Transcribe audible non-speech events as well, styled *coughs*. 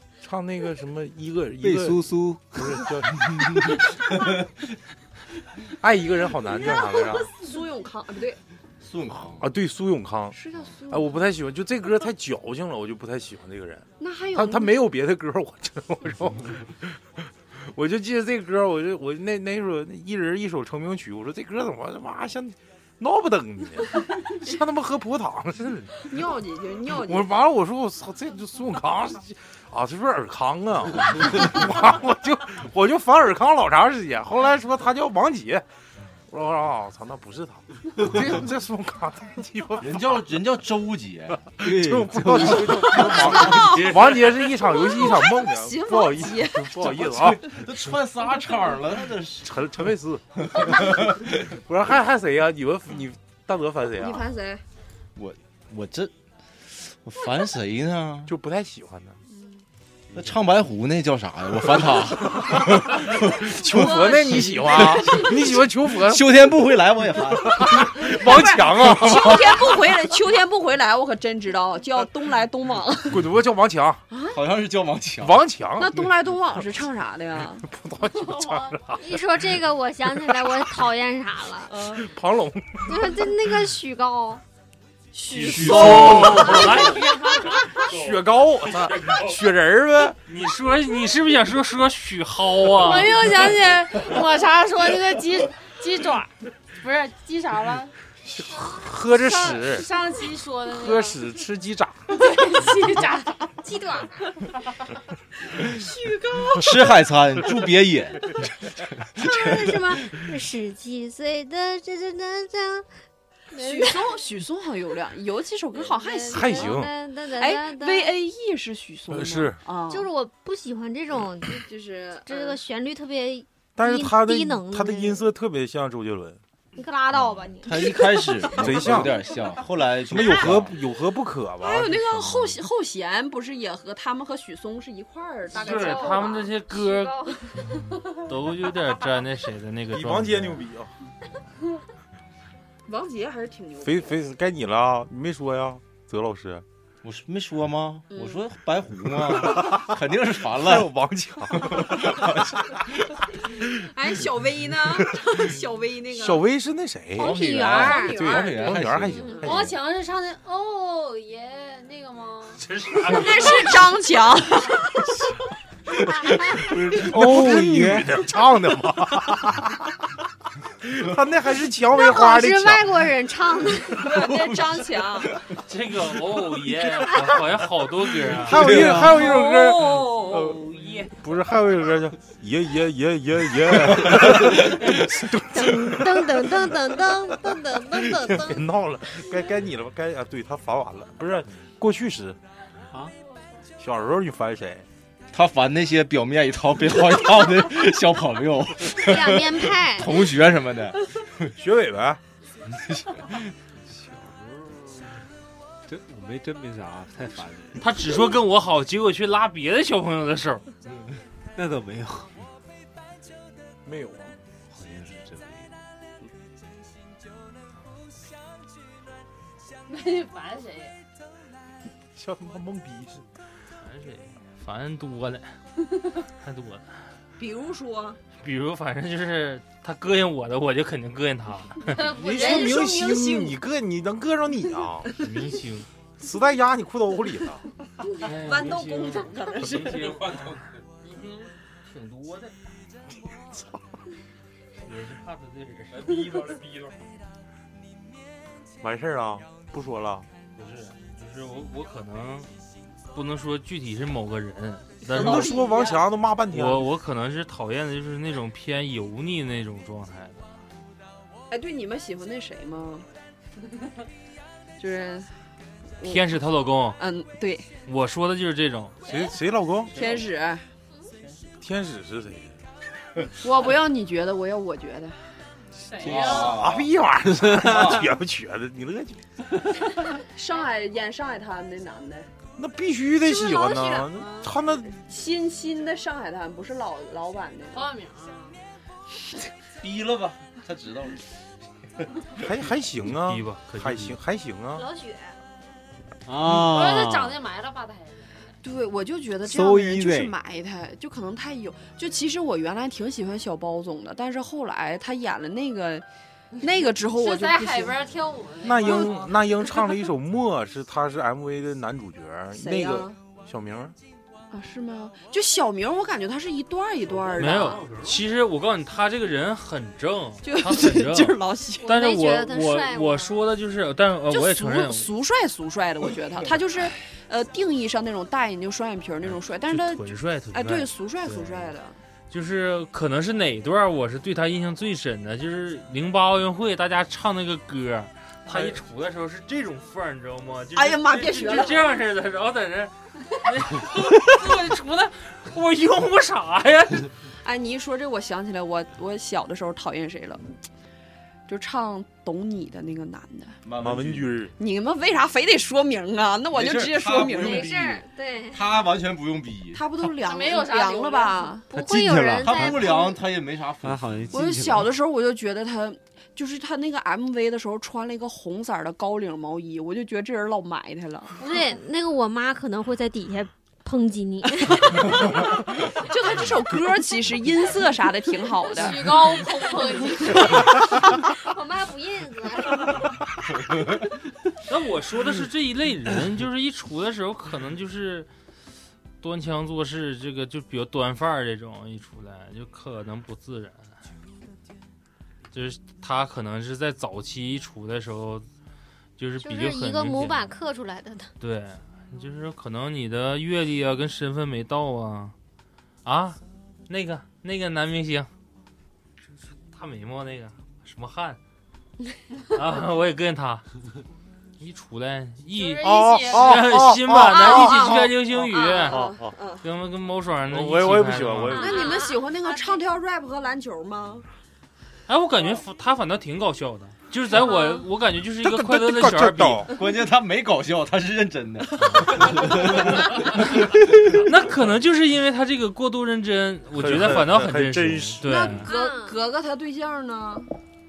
唱那个什么一个一 *laughs* 贝个苏苏，不是叫 *laughs* 爱一个人好难叫啥 *laughs* 来着？苏永康啊不对，孙悟空啊，对，苏永康。是叫苏永康。哎，我不太喜欢，就这歌太矫情了，我就不太喜欢这个人。那还有他他没有别的歌，我真我说，我就记得这歌，我就我那那首那一人一首成名曲，我说这歌怎么他妈像闹不登呢，像他妈喝葡萄糖似的。尿几句尿几我句，完了，我说我操，这就孙悟空是啊，这不是尔康啊！完我就我就烦尔康老长时间，后来说他叫王杰，我说啊，我操，那不是他，这这孙悟空太鸡巴人叫人叫周杰，对，就不知道是不是 *laughs* 王杰王杰是一场游戏一场梦啊行，不好意思王杰，不好意思啊， *laughs* 都穿仨场了，那是陈陈佩斯， *laughs* 我说还还谁呀、你们你大德烦谁你啊？烦谁？我这我烦谁呢？嗯就不太喜欢他。那唱白狐那叫啥 *laughs* 呀？我烦他，求佛那你喜欢啊？ *laughs* 你喜欢 *laughs* 求啊佛？秋天不回来我也 *laughs* 烦。王强啊，秋天不回来，秋天不回来，我可真知道叫东来东往。滚犊子啊叫王 *laughs* 强，好像是叫王强，王强那东来东往是唱啥的呀？葡萄酒厂一说这个，我想起来我讨厌啥了， *laughs* 庞龙，就是这那个许高，许松哎雪糕，我操，雪人儿呗，你说你是不是想说说许蒿啊 *laughs* 哎我？又想起来 *laughs* 抹茶说那个鸡鸡爪，不是鸡啥了？喝着上屎，上期说的那 *laughs* 喝个屎吃鸡爪，鸡爪，鸡 *laughs* 爪，吃海参住别野，什么十七岁的这这这这，许嵩，许嵩好像有两有几首歌好像 *laughs* 还行。还行哎，V A E 是许嵩吗呃是啊，就是我不喜欢这 *coughs* 种，就是这个旋律特别，但是他的低能他的的音色特别像周杰伦，你可拉倒吧 *laughs* 你。他一开 *laughs* 始贼像有点像，后来就什么有何有何不可吧？还有那个后后弦不是也和他们和许嵩是一块儿大概对叫他们这些歌高 *laughs* 都有点沾那谁的那个。比王杰牛！逼啊！王杰还是挺牛肥逼的。肥该你了啊，你没说呀，泽老师，我是没说吗？嗯我说白狐嘛， *laughs* 肯定是烦还有了。王强，哎，小薇 *laughs* 呢？小薇那个小薇是那谁？王品品源源，对对，王品源王品源还嗯行行，王还行。强是唱的哦耶那个 *laughs* 吗？那是张强，哦，女的唱的吗？ *laughs* 他那还是蔷薇花好的是蔷外国人唱的，那是张强。 *laughs* 这个 *laughs* 哦耶，好像好多歌啊。还有一还有一首歌，呃哦耶！不是还有一首歌叫爷爷爷爷爷， *laughs* 噔噔噔噔噔噔噔噔噔别噔，闹了，该该你了吧？该啊，对他烦完了，不是过去时啊。小时候你烦谁？他烦那些表面一套背后一套的小朋友、 *laughs* 两面派，同学什么的，学伟呗，真我没真没啥，太烦了。他只说跟我好，结果去拉别的小朋友的手。那倒没有，好没有啊。像是真没有。你烦 *laughs* 谁？像他妈懵逼似的。烦谁？烦多了，太多了。比如说，比如，反正就是他膈应我的，我就肯定膈应他。我人家人是明明星，星，你硌你能硌着你啊？明星，磁带压你裤兜里了，哎豌豆工程可能是明星， *laughs* 明星挺多的。 *laughs* 也是怕得罪人，逼着来逼着，完事儿啊，不说了。不是，就是我我可能不能说具体是某个人，你但是都说王强都骂半天，我我可能是讨厌的就是那种偏油腻那种状态的。哎，对，你们喜欢那谁吗？就是，嗯天使她老公，嗯，对，我说的就是这种。谁谁老公？天使，天使是谁？我不要你觉得，我要我觉得。谁啊呀？啥啊逼玩意儿？瘸不瘸的？你乐去。上海演上海滩那男的，那必须得喜欢呐是不是老雪吗！他那新新的上海滩，不是老老版报的。大名啊，逼了吧？他知道了，还还行啊逼，吧，可就还逼行。还行啊。老雪，我啊说他长得埋了吧台。哦对，我就觉得这 So 样的人就是 easy 埋汰，就可能太有。就其实我原来挺喜欢小包总的，但是后来他演了那 *laughs* 个那个之后，我是就在不海喜欢。边跳舞的那个英那英唱了一首《默》，是她是 MV 的男主角，谁那啊呀、个小明儿啊，是吗？就小明，我感觉他是一段儿一段儿的，没有，其实我告诉你，他这个人很正，就他很 *laughs* 正。就是老喜，但是我没觉我得他帅我我吗说的就是，但是、呃就我也俗承认，俗帅俗帅的，我觉得他他就是，呃，定义上那种大眼睛双眼皮儿那种帅，但是就他纯帅纯帅，哎对俗帅对俗帅的，就是可能是哪段儿我是对他印象最深的，就是零八奥运会大家唱那个歌儿，他一出的时候是这种范儿，你知道吗？就是哎呀妈就别学了就这样似的，然后在 *laughs* 这，我一出来， *laughs* 我用过啥呀？哎你一说这我想起来我我小的时候讨厌谁了，就唱懂你的那个男的，马马文，军你们为啥非得说名啊？那我就没事直接说他不名用儿，没事儿，对，他完全不用逼，他不都凉没有啥凉流了量吧？不进会有去了人他在不凉，他也没啥福他。好像进去我了小的时候我就觉得他，就是他那个 MV 的时候穿了一个红色儿的高领毛衣，我就觉得这人老埋汰了。不对，那个我妈可能会在底下抨击你。就他这首歌其实音色啥的挺好的， *laughs* 曲高朋克， *laughs* 我妈不认识，那我说的是这一类人，就是一出的时候可能就是端枪做事，这个就比较端范儿这种，一出来就可能不自然。就是他可能是在早期一出的时候，就是 *laughs* 就比较是很一个明模显板刻出来的。对，就是可能你的阅历啊跟身份没到啊啊，那个那个男明星，大眉毛那个什么 *laughs* 汉啊，我也跟他一出来就一是一起。哦哦新版的一起去哦看流星雨，哦哦，跟跟某爽的一起拍的嘛，我也我也不喜欢我也 *laughs* 那你们喜欢那个唱跳 rap 和篮球吗？哎，我感觉反他反倒挺搞笑的，就是在嗯我我感觉就是一这个快乐的这小二逼，这关键他没搞笑，他是认真的。那可能就是因为他这个过度认真，我觉得反倒很很很真真实对，那格嗯格格他对象呢？